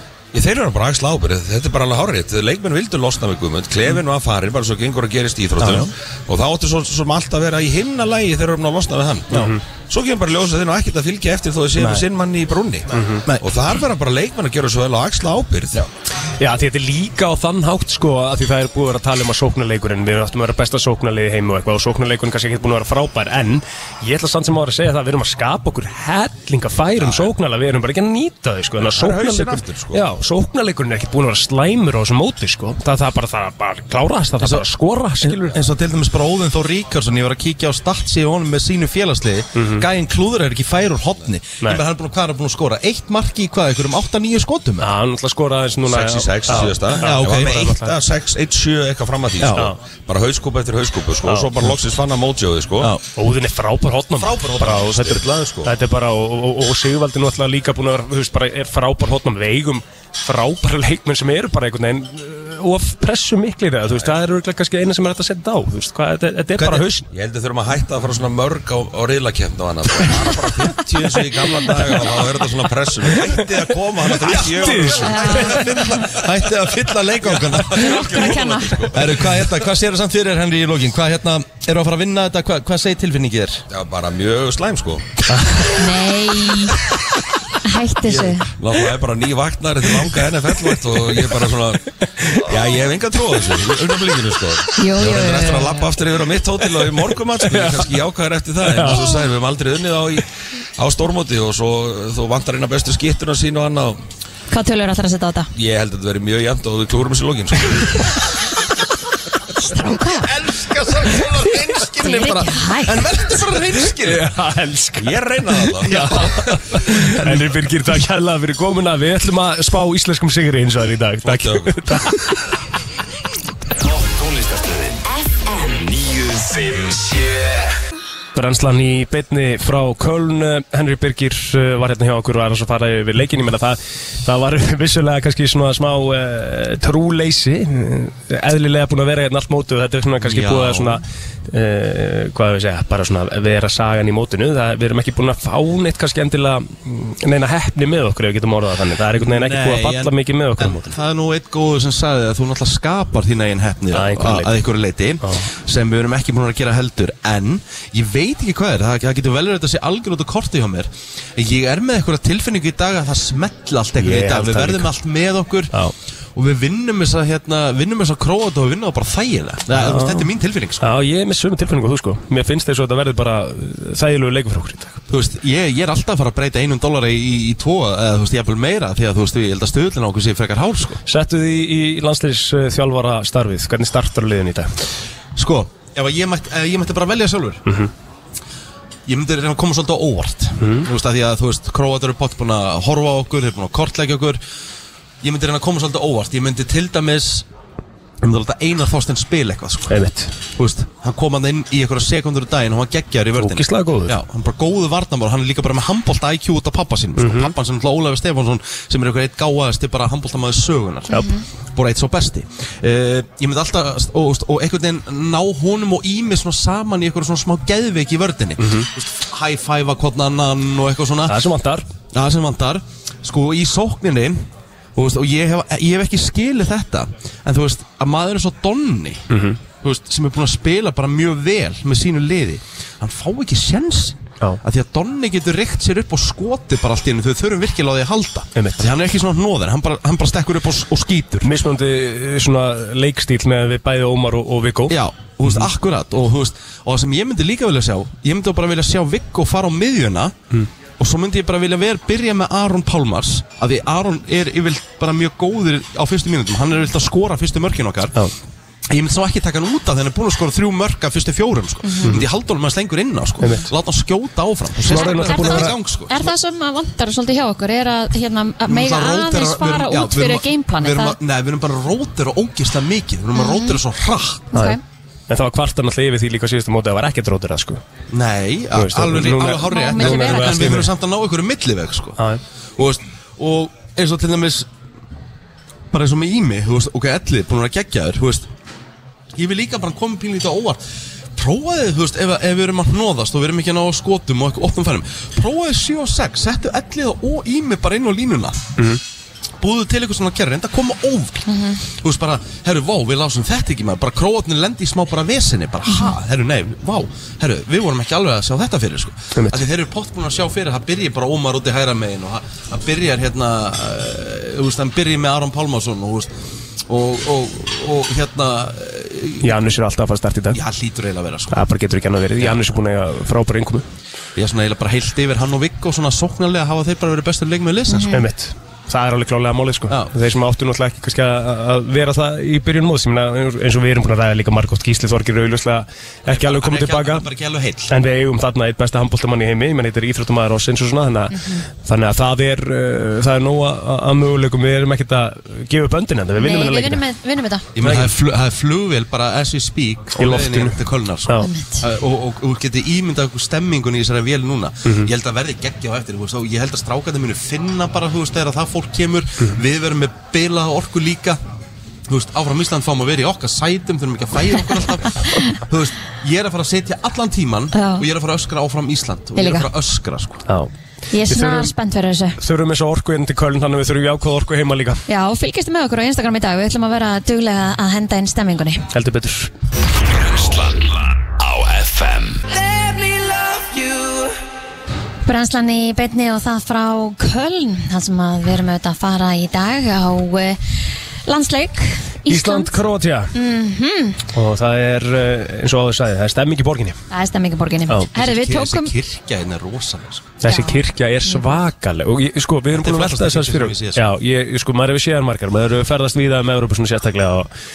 Ég þeir eru bara að axla ábyrð, þetta er bara alveg hárrið Leikmenn vildu losna við Guðmund, klefin var farin bara svo gengur að gerist í Já, íþróttum já. og þá áttu svo, svo allt að vera í himna lægi þegar við erum að losna við hann Svo kemur bara ljósa þeir nú ekkert að fylgja eftir þó þið séu Nei. með sinn manni í brúnni Nei. og þar verða bara leikmenn að gera svo vel og axla ábyrð já. Já, því þetta er líka á þann hátt sko að því það er búið að vera að tala um að sóknarleikurinn við áttum að vera besta sóknarleið í heim og eitthvað og sóknarleikurinn kannski ekki búin að vera frábær en ég ætla samt sem ára að segja það að við erum að skapa okkur hellinga færum sóknarlega við erum bara ekki að nýta þau sko en að Það er hausinn sóknarleikurinn aftur, sko. Já, sóknarleikurinn er ekki búin að vera slæmur á þessum móti sko það það er bara það er bara að klárast það er bara að skora skilur eins og til dæmis bara Óðinn Þór Ríkarsson ég var að kíkja á statsi og honum með sínu félagsliði gæinn klúður er ekki fær úr hopni ég Nei. meina hann er búin, hvað er hann búin að skora eitt marki í hvað, einhverjum 8-9 skotum Já, hann ætla að skora aðeins núna 6 í 6 Já, síðasta Já, Ég ok. var með 1 að 6, 1, 7 eitthvað fram að því Já. sko. bara hauskúpa eftir hauskúpu sko. og svo bara loksins fann að mótjóði sko. Já. Óðinn er frábær hotnum Frábær hornamaður. Sturlaður, sko. Þetta er bara, og, og, og Sigvaldi náttúrulega líka búin að vera, þú veist, bara er frábær hotnum veigum frábæra leikmenn sem eru bara einhvern veginn uh, of pressu miklu í það, þú veist, það er örugglega kannski eina sem er hægt að setja á, þú veist, hvað, þetta, þetta er bara hausn Ég held að þurfum að hætta að fara svona mörg á, á riðlakefn og annað Það er bara 50 eins og í gamla daga og þá er þetta svona pressum Hættið að koma hann að Hættið þessu. hætti að fylla leikangana Okkur að kenna Heru, hvað, hérna, hvað séu samt fyrir þér, Henry í lokin hvað hérna, eru að fara að vinna þetta, hvað, hvað segir tilfinningið þér Já, bara mjög slæm sko Nei Hætti þessu Láta það er bara ný vaknar þetta er langa NFL-vakt og sko. ég er bara svona Já, ég hef enga trú á þessu Unnum líkinu sko Jú, Ég jú, var jú, reyndar eftir að jú. lappa aftur yfir á mitt hótel og í morgumat sko, ég er kannski jákvæður eftir það en svo sagði við höfum aldrei unnið á, í, á stórmóti og svo þú vantar eina bestu skiptuna sín og annað og Hvað tölur ætlar að setja á þetta? ég held að þetta veri mjög jæmt og við klúrum þessu lókin sko. Stráka elskar það svona reynskilni Þetta er bara. ekki hægt. En verður bara reynskilni Já, elska Ég reyna það þá Henri Birgir, takk hérlega fyrir komuna Við ætlum að spá íslenskum sigri eins og það er í dag Takk Dögum. Tónlistarstöðin Brennslan í beinni frá Köln eh, Henry Birgir eh, var hérna hjá okkur og er hans að fara yfir leikin ég meina það, það var vissulega kannski svona smá uh, trúleysi eh, eðlilega búin að vera hérna allt mótu þetta er svona kannski Já. búið að svona uh, hvað við segja, bara svona vera sagan í mótinu, það, við erum ekki búin að fá neitt kannski endilega mm, neina heppni með okkur ef við getum orðað það þannig, það er einhvern veginn ekki búið að falla mikið með okkur á en mótinu það er nú eitt góður sem sagði að þú náttúrulega skapar þín eigin hefni Að einhverju leyti. að einhverju leiti sem við erum ekki búin að gera heldur en ég veit ekki hvað er, það, það getur vel verið að þetta sé algjör út á korti hjá mér ég er með einhverja tilfinningu í dag að það smetla allt einhverju Ég í dag, held við það verðum allt með okkur Já. og við vinnum þess að hérna, vinnum þess að króa og við vinnum það bara þægilega það, þú veist, þetta er mín tilfinning sko. Já, ég er með sömu tilfinningu og þú sko Mér finnst þess að þetta verður bara eh, þægilegu leikur frá okkur í dag Þú veist, ég, ég er alltaf að fara að breyta einum dólari í, í tvo eða þú veist, ég er meira því að þú veist, ég held að stöðlun á okkur sé frekar hár sko. Settu því í landsleis þjálfara starfið, hvernig startar liðin í dag? Sko, ef að ég, mætt, ef ég mætti bara velja sjálfur Mhm. Ég myndi reyna að koma svolítið á óvart Þú veist, að því að þú veist, króatar eru bótt búin að horfa á okkur, þeir eru búin að kortleggja okkur Ég myndi reyna að koma svolítið á óvart Ég myndi til dæmis Ég myndi láta Einar Þorstein spila eitthvað sko. Einmitt. Þú veist, hann kom hann inn í einhverja sekundur í daginn og hann geggjar í vördin Ógeðslega góður. Já, hann er bara góðu varnamor, hann er líka bara með handbólta IQ út af pappa sínum, mm Mhm. -hmm. pappan sem er náttúrulega Ólafur Stefánsson sem er einhver eitt gáðasti bara handbóltamaður sögunar Jáp. bara eitt svo besti uh, ég myndi alltaf, og, og, og einhvern veginn ná honum og Ími svona saman í einhverju svona smá geðveik í vördinni mm -hmm. high five að hvort annan og eitthvað svona Mhm. Það er sem vantar Það sem vantar Sko í sókninni Og, þú veist, og ég, hef, ég hef ekki skilið þetta En þú veist að maður er svo donni Mhm. þú veist, Sem er búin að spila bara mjög vel Með sínu liði Hann fá ekki sjens Já. að Því að Donni getur reykt sér upp og skoti bara allt í hennu Þau þurfum virkilega á því að halda Einmitt. Því hann er ekki svona nóðin Hann bara, hann bara stekkur upp og, og skýtur Mismöndi eh, svona leikstíl með við bæði Ómar og, og Viggo Já, þú veist, akkurat og, þú veist, og það sem ég myndi líka vilja sjá Ég myndi bara vilja sjá Viggo fara á miðjuna Mm. Og svo myndi ég bara vilja vera, byrja með Aron Pálmars Af því Aron er yfirlt bara mjög góður á fyrstu mínútum Hann er yfirlt að skora fyrstu mörkin okkar Já. Ég myndi svo ekki taka hann út af þegar hann er búin að skora þrjú mörg af fyrstu fjórum sko. mm -hmm. Myndi ég halda honum að slengur inn á sko. Mhm. Einmitt. Láta hann skjóta áfram sko. Og Snorri er náttúrulega búinn að í vera- gang sko. Er það sem að vantar svolítið hjá okkur er að hérna, að mega Náttúrulega aðeins rótera- við fara erum- já, út við erum fyrir að- við gameplanet erum það, að- Nei, við erum bara að rótera ógislega mikið Við erum að Mhm. rótera svo hratt okay. En það var kvartan alltaf yfir því líka síðustu móti að það var ekkert rótur það sko Nei, Þú veist, alveg, núna- alveg hárrið Má En mikið en vera við kannski þurfum meira. samt að ná einhverju milliveg sko. Já, já. og, veist, og eins og til dæmis Bara eins og með ími þú veist, Ok, ellið, búin að vera geggjaður þú veist. Ég vil líka bara koma pílítið á óvart Prófaði, þú veist, ef, ef við erum að hnoðast og við erum ekki að ná skotum og eitthvað opnum færum Prófaði 7 og 6, settu ellið og ími bara inn á línuna Mhm. búðu til eitthvað svona kerri, enda að koma óvl þú veist bara, herru, vá, við lásum þetta ekki maður, bara króatnir lendi í smá bara vesinni bara, Mhm. ha, herru, nei, vá, herru við vorum ekki alveg að sjá þetta fyrir, sko Einmitt. af því þeir eru pott búin að sjá fyrir, það byrjir bara Ómar út í hæra megin og það- það byrjar hérna, eh, þú veist, hann byrjir með Aron Pálmarsson og, þú veist, og, og, og hérna eh, Janus er alltaf að fara að starta í dag já, hlýtur eiginlega að vera, sko Það bara getur ekki annað verið Janus er búin að eiga frábæra innkomu ég er svona eiginlega bara heilt yfir hann og Viggo svona sóknarlega hafa þeir bara verið bestu leikmið leysin, sko Einmitt. Það er alveg klálega málið sko Já. Þeir sem áttu náttúrulega ekki kannski að að vera það í byrjun móðs Ég meina, eins og við erum búin að ræða líka Margot Gísli Þorgir auðljóslega ekki alveg Hann er komið ekki- hann tilbaka er bara ekki alveg heill En við eigum þarna eitt besta handbóltamann í heimi, menn þetta er íþróttumæður og sinns og svona, þannig að, Mhm. þannig að það er, uh, það er nóg að- að möguleikum, við erum ekkert að gefa upp öndin þetta, við vinnum hérna Nei, hennar við leikin. vinnum með- vinnum þetta Ég meina, það er flug- það er flugvél bara as we speak Í á leiðinni loftinu. hérna til Kölnar sko. Já. Uh, og, og, og geti ímyndað okkur stemmingun í þessari vél núna ég held að verði geggja á eftir þú veist, og ég held að strákarnir munu finna bara þú veist, þegar það fólk kemur við verðum með bila orku líka þú veist, áfram Ísland fáum að vera í okkar sætum þurfum ekki að fæða okkur alltaf þú veist, ég er að fara að setja allan tíman Já. og ég er að fara að öskra áfram Ísland og Ég ég er að líka. fara að öskra sko. Já, Ég er Við snar þurfum- spennt fyrir þessu þurfum eins og orku inn til Köln, þannig að við þurfum jákvæða orku heima líka, Já, og fylgistu með okkur á Instagram í dag Við ætlum að vera duglega að henda inn stemmingunni heldur betur. Brænslan í beinni og það frá Köln Það sem að við erum auðvitað að fara í dag á eh, landsleik Ísland, Kroatia. Mhm. Og það er, uh, eins og áður sagði, það er stemming í borginni. Það er stemmingaborginni Já. Herri, við tókum þessi kirkja hérna er rosalega sko. Þessi Já. Mhm. kirkja er svakaleg og ég, sko, við erum Þetta er búin að velta flottasta þess aðeins kirkja fyrir sem ég sé, sko. Já, ég, ég, sko, maður hefur séðan margar maður hefur ferðast víða um Európa svona sérstaklega og,